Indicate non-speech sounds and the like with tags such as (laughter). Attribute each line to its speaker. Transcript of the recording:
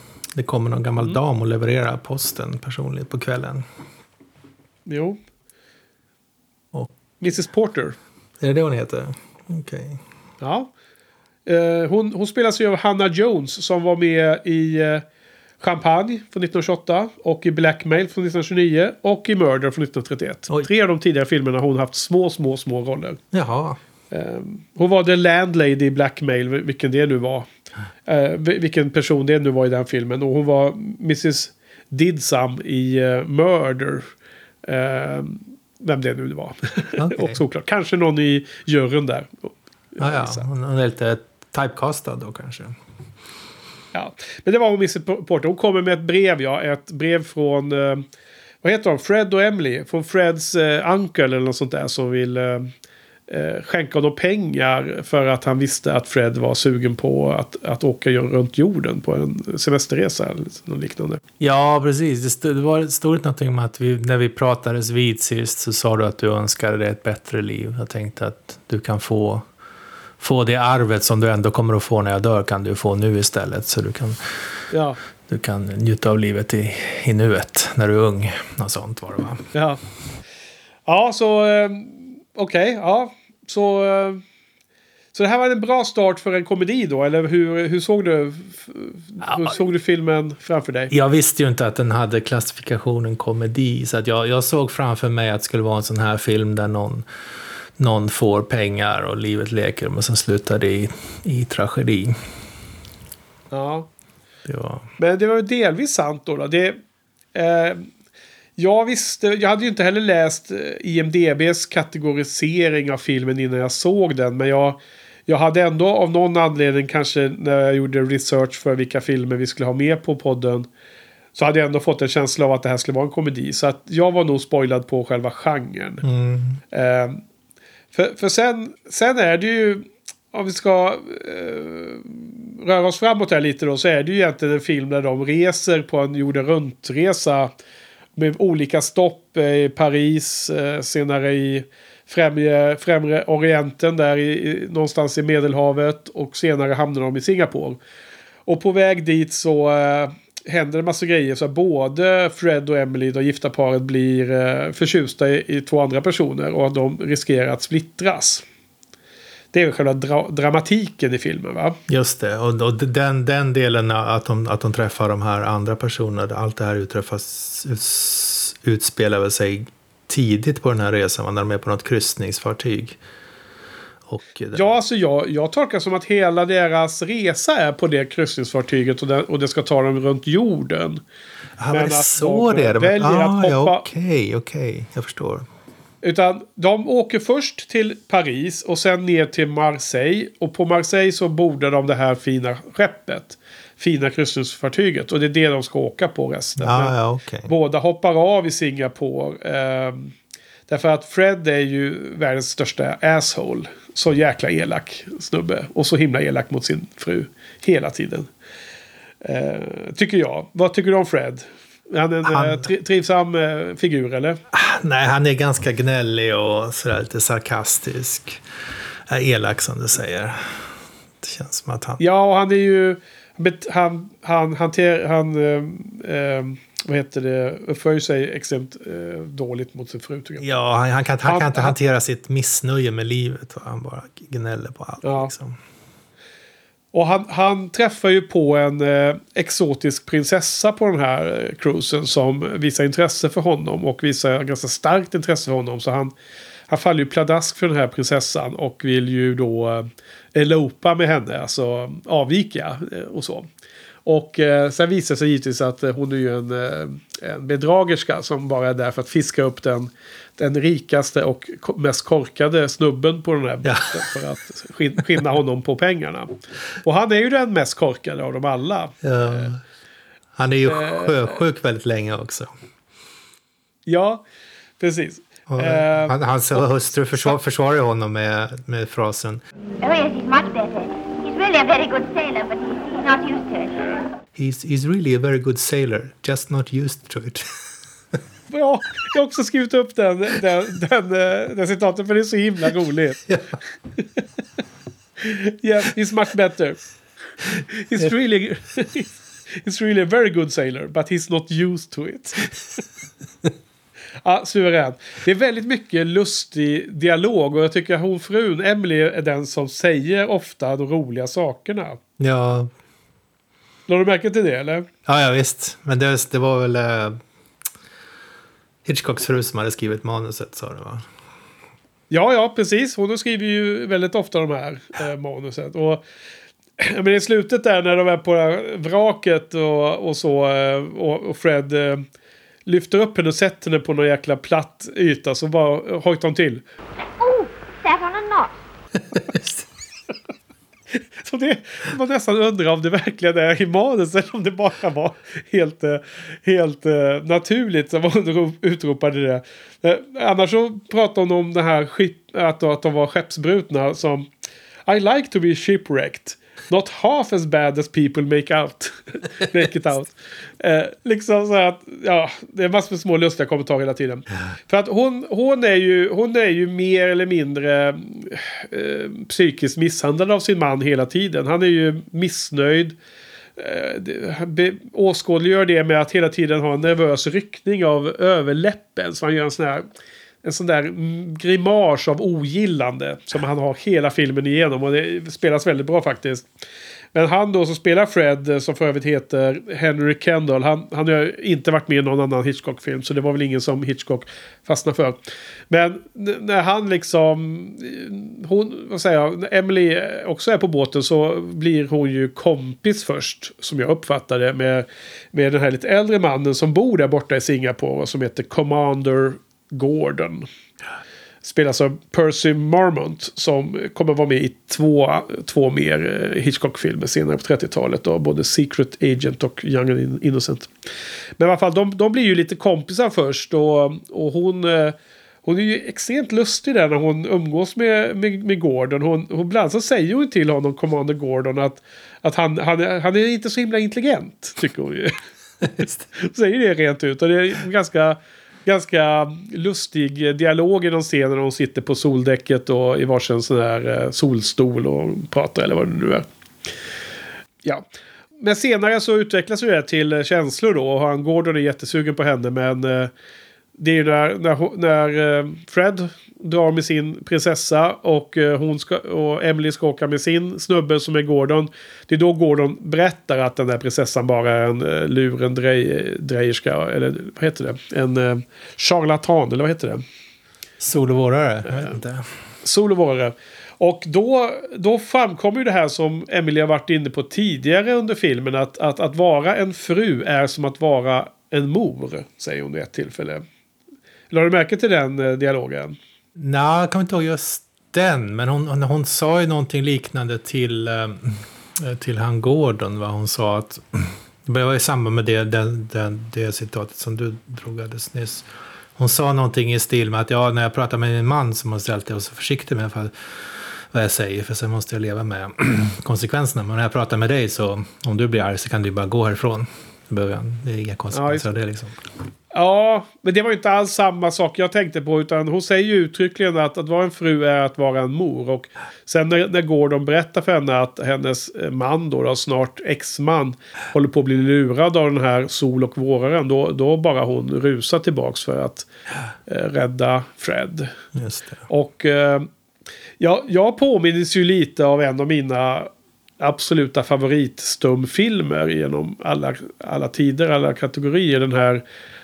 Speaker 1: Det kommer någon gammal mm. dam och levererar posten personligt på kvällen.
Speaker 2: Jo. Och. Mrs Porter.
Speaker 1: Är det det hon heter? Okej. Okay.
Speaker 2: Ja. Eh, hon, hon spelas ju av Hannah Jones som var med i eh, Champagne från 1928 och i Blackmail från 1929 och i Murder från 1931. Oj. Tre av de tidigare filmerna har hon haft små, små, små roller.
Speaker 1: Jaha.
Speaker 2: Um, hon var the landlady i Blackmail, vilken det nu var. Uh, vilken person det nu var i den filmen. Och hon var Mrs. Didsam i uh, Murder. Uh, vem det nu var. (laughs) Okay. Också oklart. Kanske någon i juryn där.
Speaker 1: Ah, ja, hon är lite typecastad då kanske.
Speaker 2: Ja. Men det var hon Mrs Porter. Hon kommer med ett brev, ja. Ett brev från... Eh, vad heter de? Fred och Emily. Från Freds eh, uncle eller något sånt där. Som vill eh, eh, skänka honom pengar. För att han visste att Fred var sugen på att, att åka runt jorden på en semesterresa. Eller något liknande.
Speaker 1: Ja, precis. Det stod, det var stod någonting om att vi, när vi pratades vid sist så sa du att du önskade dig ett bättre liv. Jag tänkte att du kan få få det arvet som du ändå kommer att få när jag dör kan du få nu istället. Så du kan,
Speaker 2: ja.
Speaker 1: du kan njuta av livet i, i nuet när du är ung. Något sånt var det va?
Speaker 2: Ja, ja så eh, okej. Okay, ja. Så, eh, så det här var en bra start för en komedi då? Eller hur, hur, såg, du, hur såg du filmen framför dig?
Speaker 1: Jag visste ju inte att den hade klassifikationen komedi. Så att jag, jag såg framför mig att det skulle vara en sån här film där någon någon får pengar och livet leker, men sen slutar det i, i tragedi.
Speaker 2: Ja.
Speaker 1: Det var...
Speaker 2: Men det var ju delvis sant då. då. Det, eh, jag visste, jag hade ju inte heller läst eh, IMDBs kategorisering av filmen innan jag såg den, men jag jag hade ändå av någon anledning kanske när jag gjorde research för vilka filmer vi skulle ha med på podden. Så hade jag ändå fått en känsla av att det här skulle vara en komedi. Så att jag var nog spoilad på själva genren.
Speaker 1: Mm.
Speaker 2: Eh, för, för sen, sen är det ju, om vi ska eh, röra oss framåt här lite då, så är det ju egentligen en film där de reser på en jorden runt-resa. Med olika stopp eh, i Paris, eh, senare i främre, främre Orienten, där i, i, någonstans i Medelhavet. Och senare hamnar de i Singapore. Och på väg dit så eh, händer en massa grejer. Så både Fred och Emily, det gifta paret, blir eh, förtjusta i, i, två andra personer. Och de riskerar att splittras. Det är väl själva dra dramatiken i filmen va?
Speaker 1: Just det, och, och, den, den delen att de, att de träffar de här andra personerna, allt det här utträffas, utspelar väl sig tidigt på den här resan, när de är på något kryssningsfartyg. Och
Speaker 2: Ja, alltså jag, jag tolkar som att hela deras resa är på det kryssningsfartyget och det, och det ska ta dem runt jorden.
Speaker 1: Ja, men det är så
Speaker 2: de
Speaker 1: det är. De-
Speaker 2: väljer att
Speaker 1: ah, ja,
Speaker 2: hoppa-
Speaker 1: Okej, okej. Jag förstår.
Speaker 2: Utan de åker först till Paris och sen ner till Marseille. Och på Marseille så borde de det här fina skeppet. Fina kryssningsfartyget. Och det är det de ska åka på resten.
Speaker 1: Ah, ja, okej.
Speaker 2: Båda hoppar av i Singapore. ehm, därför att Fred är ju världens största asshole. Så jäkla elak snubbe. Och så himla elak mot sin fru. Hela tiden. Eh, tycker jag. Vad tycker du om Fred? Är han en
Speaker 1: Han-
Speaker 2: eh, tri- trivsam eh, figur eller?
Speaker 1: Nej, han är ganska gnällig och sådär lite sarkastisk. Är elak som du säger. Det känns som att han...
Speaker 2: Ja, och han är ju... Han, han hanterar... Han... Eh, eh, vad heter det? Uppför sig extremt eh, dåligt mot sin fru.
Speaker 1: Ja, han, han, kan, han
Speaker 2: Han-
Speaker 1: kan inte
Speaker 2: han-
Speaker 1: hantera sitt missnöje med livet. Va? Han bara gnäller på allt.
Speaker 2: Ja.
Speaker 1: Liksom.
Speaker 2: Och han, han träffar ju på en eh, exotisk prinsessa på den här eh, cruisen som visar intresse för honom och visar ganska starkt intresse för honom. Så han, han faller ju pladask för den här prinsessan och vill ju då eh, elopa med henne, alltså avvika eh, och så. Och eh, sen visar det sig givetvis att eh, hon är ju en, eh, en bedragerska som bara är där för att fiska upp den, den rikaste och mest korkade snubben på den här båten för att skin- skinna honom på pengarna. Och han är ju den mest korkade av dem alla.
Speaker 1: Ja. Han är ju
Speaker 2: Eh,
Speaker 1: sjösjuk väldigt länge också.
Speaker 2: Ja, precis.
Speaker 1: Och
Speaker 2: Eh,
Speaker 1: han, hans hustru försvar, försvarar honom med, med frasen
Speaker 3: Oh yes, he's much better. He's really a very good sailor, but he's not used to it.
Speaker 1: he's, he's really a very good sailor, just not used to it. (laughs)
Speaker 2: Ja, jag har också skrivit upp den, den, den, eh, den citaten för det är så himla roligt. yeah, he's much better. He's really, he's really a very good sailor, but he's not used to it. Ja, suverän. Det är väldigt mycket lustig dialog och jag tycker att hon frun, Emily, är den som säger ofta de roliga sakerna.
Speaker 1: ja,
Speaker 2: Lade du märke till det eller?
Speaker 1: ja, ja visst. Men det, det var väl eh, Hitchcocks fru som hade skrivit manuset, sa du va?
Speaker 2: Ja, ja, precis. Hon skriver ju väldigt ofta de här eh, manuset. Och men i slutet där när de är på det här vraket och, och så eh, och, och Fred eh, lyfter upp henne och sätter henne på någon jäkla platt yta så bara hojtar hon till.
Speaker 3: Oh, sat on a knot. (laughs)
Speaker 2: Så det man nästan undrar om det verkligen är i manus eller om det bara var helt, eh, helt eh, naturligt som hon utropade det. Eh, annars så pratar hon om det här att, att de var skeppsbrutna som I like to be shipwrecked. Not half as bad as people make out. (laughs) make it out. Eh, liksom så att, ja, det är massor med små lustiga kommentarer hela tiden. För att hon, hon, är ju, hon är ju mer eller mindre eh, psykiskt misshandlad av sin man hela tiden. Han är ju missnöjd. Eh, åskådliggör det med att hela tiden ha en nervös ryckning av överläppen. Så han gör en sån här en sån där grimas av ogillande som han har hela filmen igenom. Och det spelas väldigt bra faktiskt. Men han då som spelar Fred, eh, som för övrigt heter Henry Kendall, han, han har ju inte varit med i någon annan Hitchcock-film. Så det var väl ingen som Hitchcock fastnade för. Men när han liksom, eh, hon, vad säger jag, när Emily eh, också är på båten så blir hon ju kompis först, som jag uppfattar det, med, med den här lite äldre mannen som bor där borta i Singapore som heter Commander Gordon. Spelas av Percy Marmont som kommer vara med i två, två mer eh, Hitchcock-filmer senare på 30-talet. Då, både Secret Agent och Young and Innocent. Men i alla fall, de, de blir ju lite kompisar först. Och, och hon, eh, hon är ju extremt lustig där när hon umgås med, med, med Gordon. Hon, hon, ibland så säger hon till honom, Commander Gordon, att, att han, han, han är inte så himla intelligent. Tycker hon ju. (laughs) säger det rent ut. Och det är ganska, ganska lustig dialog i någon scen när de sitter på soldäcket och i varsin sån här eh, solstol och pratar eller vad det nu är. Ja. Men senare så utvecklas ju det till känslor då. Och han Gordon är jättesugen på henne men eh, det är ju när, när, när eh, Fred drar med sin prinsessa och, eh, hon ska, och Emily ska åka med sin snubbe som är Gordon. Det är då Gordon berättar att den där prinsessan bara är en uh, lurendrejerska. Eller vad heter det? En uh, charlatan, eller vad heter det?
Speaker 1: Sol och vårare? Jag vet inte.
Speaker 2: Sol och vårare. Och då, då framkommer ju det här som Emily har varit inne på tidigare under filmen. Att, att, att vara en fru är som att vara en mor. Säger hon vid ett tillfälle. Lade du märke till den eh, dialogen?
Speaker 1: Nej, jag kommer inte ihåg just den. Men hon, hon, hon sa ju någonting liknande till, eh, till han Gordon. Va? Hon sa att... (clears throat) Det var i samband med det, det, det, det citatet som du drog alldeles nyss. Hon sa någonting i stil med att ja, när jag pratar med min man så måste jag alltid vara så försiktig med för vad jag säger, för sen måste jag leva med (clears throat) konsekvenserna. Men när jag pratar med dig så, om du blir arg så kan du bara gå härifrån. Det är inga konsekvenser av det liksom.
Speaker 2: Ja, men det var ju inte alls samma sak jag tänkte på. Utan hon säger ju uttryckligen att att vara en fru är att vara en mor. Och sen när, när Gordon berättar för henne att hennes man, då, då snart exman, håller på att bli lurad av den här sol och våraren. Då, då bara hon rusar tillbaks för att eh, rädda Fred. Och eh, ja, jag påminns ju lite av en av mina absoluta favoritstumfilmer genom alla, alla tider, alla kategorier. Den här